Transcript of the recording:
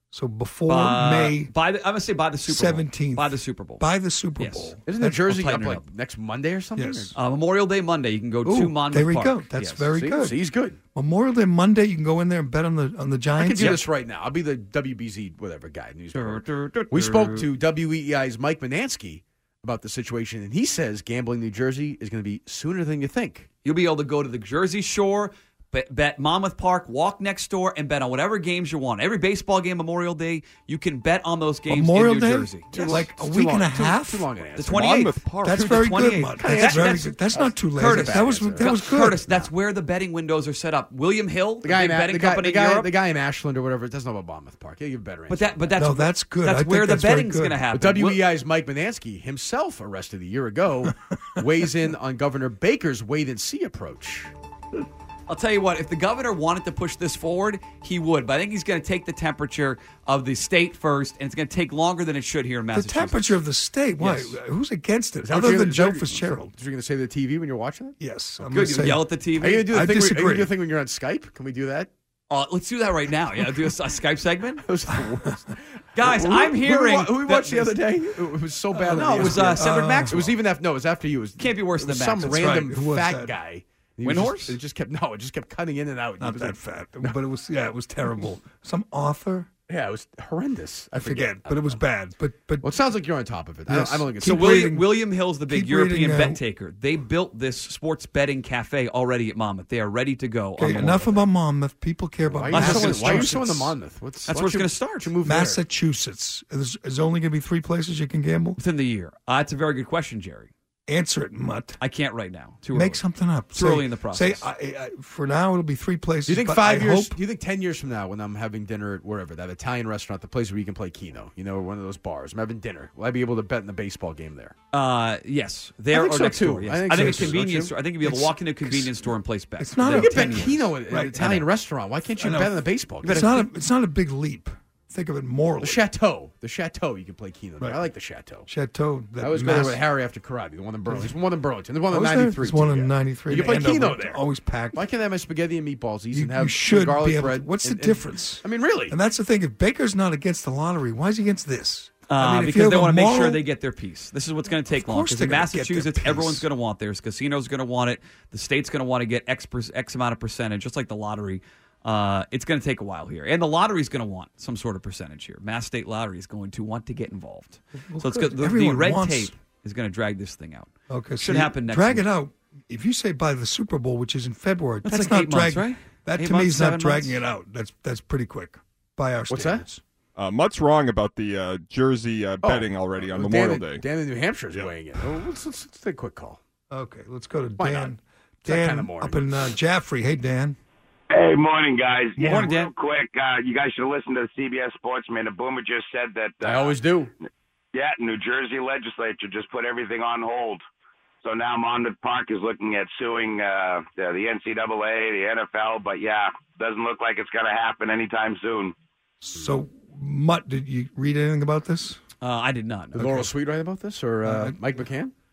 so before By- May By the, I'm going to say by the Super Bowl. 17th. By the Super Bowl. by the Super Yes. Bowl. Isn't the That's- jersey I'll up tighten it like up. next Monday or something? Yes. uh, Memorial Day Monday, you can go Ooh, to Monmouth there we Park. go. That's Yes. very See? good. See, he's good. Memorial Day Monday, you can go in there and bet on the on the I Giants. can do this right now. I'll be the WBZ whatever guy. News Dur, dur, dur, we dur. spoke to WEEI's Mike Manansky about the situation, and he says gambling in New Jersey is going to be sooner than you think. You'll be able to go to the Jersey Shore, bet, bet Monmouth Park, walk next door, and bet on whatever games you want. Every baseball game, Memorial Day, you can bet on those games Memorial in New Day, Jersey. Dude, like It's a too week long- and a too- half. Too, long an The answer. 28th. That's Dude, the very good, 28th. Mud. That's very good. That's not too late. Curtis, That was that was good. Curtis, that's where the betting windows are set up. William Hill, The guy, in, big A- betting the, guy, company the, in guy, Europe. the guy in Ashland or whatever, it doesn't know about Monmouth Park. Yeah, you better answer. but that, but that's No, that's good. I That's think where that's the very betting's good. going to happen. But WEI's Mike Manansky, himself arrested a year ago, weighs in on Governor Baker's wait and see approach. I'll tell you what, if the governor wanted to push this forward, he would. But I think he's going to take the temperature of the state first, and it's going to take longer than it should here in The Massachusetts. temperature of the state. Why? Who's against it? that what Other you're than gonna- is that Joe what you're- Fitzgerald. Is you going to say to the TV when you're watching it? Yes. I'm gonna Good, you say- yell at the TV. Are you going to do the I thing? Where, are you disagree. gonna do the thing when you're on Skype? Can we do that? Uh, let's do that right now. Yeah, do a, s- a Skype segment. That was the worst. Guys, Who- I'm who we hearing wa- Who we that watched the this- other day? It was so bad. on E no, the it was uh, ESPN. Severed It Maxwell. was even after. No, it was after you. It was, Can't be worse it than was Max. some That's random right. Who was fat that? guy. He was just- Windhorse? It just kept no. It just kept cutting in and out. It Not was that like- fat, but it was yeah, it was terrible. Some author, Yeah, it was horrendous. I I forget. forget, but it was bad. But but Well, it sounds like you're on top of it. I Yes. don't, I'm only going to So Keep William, reading. William Hill's the big Keep European reading, uh, bet taker. They built this sports betting cafe already at Monmouth. They are ready to go. on okay, the enough Monmouth. about Monmouth. People care about Why That's are you Massachusetts. so- why are you so in the Monmouth? What's, That's why where it's don't you- gonna start. You move there? Massachusetts. There's, there's only going to be three places you can gamble. within the year. Uh, that's a very good question, Jerry. Answer it, mutt. I can't right now. Too Make early. something up. Too Say- early in the process. Say, I, I, for now, it'll be three places. Do you think but five I years? hope- Do you think ten years from now, when I'm having dinner at wherever that Italian restaurant, the place where you can play Keno, you know, one of those bars, I'm having dinner. Will I be able to bet in the baseball game there? Uh, yes, I there think or so, next too. door. Yes. I I think think, so, a too, don't convenience you? store. I think you'll be able to It's- walk into a convenience store and place bets. It's not you a can bet 10 Keno years. at Right. an Italian I know. restaurant. Why can't you I know. bet on the baseball? game? It's not, a, it's not a big leap. Think of it morally. The chateau, the chateau, you can play Keno. there. Right. I like the chateau. Chateau. That I was going mass- there with Harry after karate. The one in Burlington. There's one in Burlington. There's one I in was there. '93. There's one in 93. You can play Andover. Keno It's there. Always packed. Why can't I have my spaghetti and meatballs? You, You, can have you should garlic be able bread. To, what's and- the and- difference? I mean, really. And that's the thing. If Baker's not against the lottery, why is he against this? Uh, I mean, if you because have they a want to make sure moral- they get their piece. This is what's going to take long. course Because they're in gonna get their Massachusetts, piece. everyone's going to want theirs. Casinos going to want it. The state's going to want to get X, per- X amount of percentage, just like the lottery. Uh, it's going to take a while here, and the lottery's going to want some sort of percentage here. Mass State Lottery is going to want to get involved. Well, so it's gonna, good. the, the Everyone red wants- tape is going to drag this thing out. Okay, should so you happen next. Drag week. it out. If you say by the Super Bowl, which is in February, That's like that's, not eight months, dragging. right? That Eight to me months, is not seven dragging months? it out. That's that's pretty quick by our What's that? standards. Uh, Mutt's wrong about the uh, Jersey uh, Oh. betting already on Dan Memorial in- Day. Dan in New Hampshire is weighing in. Oh, Let's, let's, let's take a quick call. Okay, let's go to Why not? Dan. It's that Dan kind of morning. up in uh, Jaffrey. Hey, Dan. Hey, morning, guys. Yeah, Morning, real Dan. quick, uh, you guys should listen to the CBS Sportsman. The Boomer just said that. Uh, I always do. Yeah, New Jersey legislature just put everything on hold. So now Monmouth Park is looking at suing uh, the, the NCAA, the NFL. But yeah, doesn't look like it's going to happen anytime soon. So, Mutt, did you read anything about this? Uh, I did not. Did Laurel Sweet write about this or uh, Uh, Mike McCann?